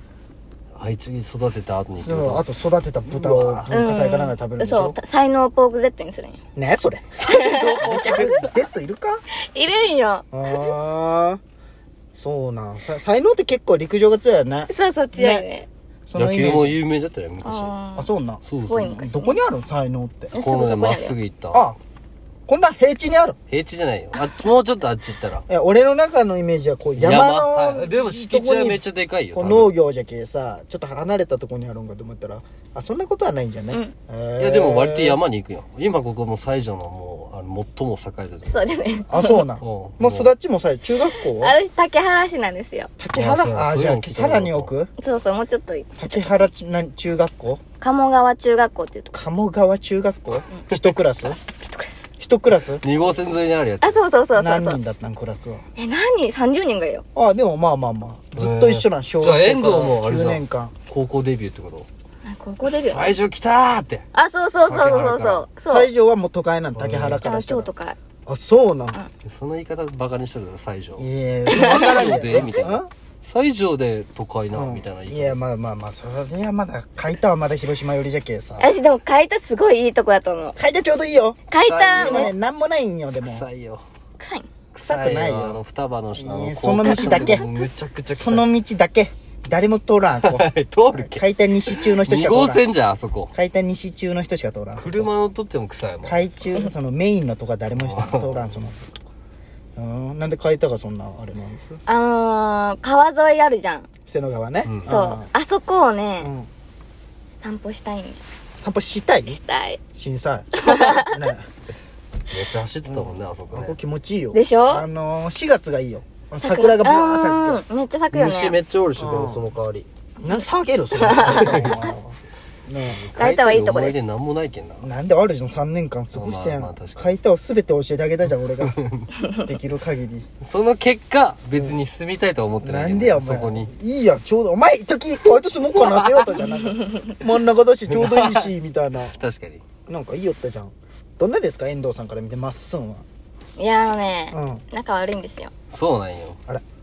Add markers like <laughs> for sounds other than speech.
あいつに育てた後にってそこうとあと育てた豚を文化祭かなんかで食べるんでしそょう、才能ポーク Z にするんよ。ねそれ <laughs> めちゃくちゃ Z いるかいるんよ。ああそうなんさ才能って結構陸上が強いよねそうそう、強いね。その野イメ球ーもジ有名だったよ、昔。ああそうなんそうそ。すごいう昔。どこにあるの才能ってこのますぐそこにあるよまっすぐ行ったわ。あこんな平地にある平地じゃないよ。あ、もうちょっとあっち行ったら。いや俺の中のイメージはこう山のはいでも敷地はめっちゃゃでかいよ。こう多分農業じゃけさちょっと離れたとこにあるんかと思ったらあそんなことはないんじゃない、うんえーいやでも割と山に行くよ。今ここも西条のもう、あの、最も栄えてる。そうじゃね。あそうなんんもう育ちもさ中学校は私、竹原市なんですよ。竹あそう原あじゃそういうの聞いあさたことあらるに奥そうそう、もうちょっと行っ竹原ちな中学校鴨川中学校っていうとこ。鴨川中学校一クラス一クラス二号線沿いにあるやつ。あ、そうそうそうそう何そう人。だったんクラスはえ、何人 ?30 人ぐらいよ。あでもまあまあまあずっと一緒なんへー小学じゃあ遠校藤もあれじ9ゃん年間高校デビューってことあここ出るよ。西条来たーって。あ、そうそうそうそうそう。そう。西条はもう都会なの竹原からあ、した超らとか。あそうなのその言い方バカにしてるだろ西条いやわからん西条でよみたいな西条で都会な、うん <laughs> みたいな言いい方やまあまあまあそれはまだ海田はまだ広島寄りじゃけえさ私でも海田すごいいいとこだと思う海田ちょうどいいよ海臭田でもねねなんもないんよでも臭いよ臭い臭くないよあの双葉の下いのやその道だけむちゃくちゃ臭いその道だけ誰も通らんこう通るけ海田西中の人し2か通号らん線じゃんあそこ海田西中の人しか通らん車のとっても臭いもん海中のそのメインのとか誰も通らんそのうんなんで海田がそんなあれなんですあのー、川沿いあるじゃん瀬野川ね、うんそうあそこをうねん散歩したいん散歩したいしたい震 <laughs> 災ねめっちゃ走ってたもんねあそこここね気持ちいいよでしょあのー、4月がいいよ桜がブワー咲うんめっちゃ咲くよ虫めねっちゃおるしでもその代わりくなんで騒げるそれ <laughs> ねえ海田はいいとこです海田の思い出なんもないけんななんであるじゃん3年間過ごしてやん、まあまあ確かに書いたを全て教えてあげたじゃん俺が <laughs> できる限りその結果別に住みたいとは思ってないなけどんでやお前そこにいいやんちょうどお前一時ホワイトスモーカーなってよったじゃんなんか <laughs> 真ん中だしちょうどいいしみたいな確かになんかいいよったじゃんどんなですか遠藤さんから見てまっすんはいやあのね、う仲悪いんですよそうなんよあら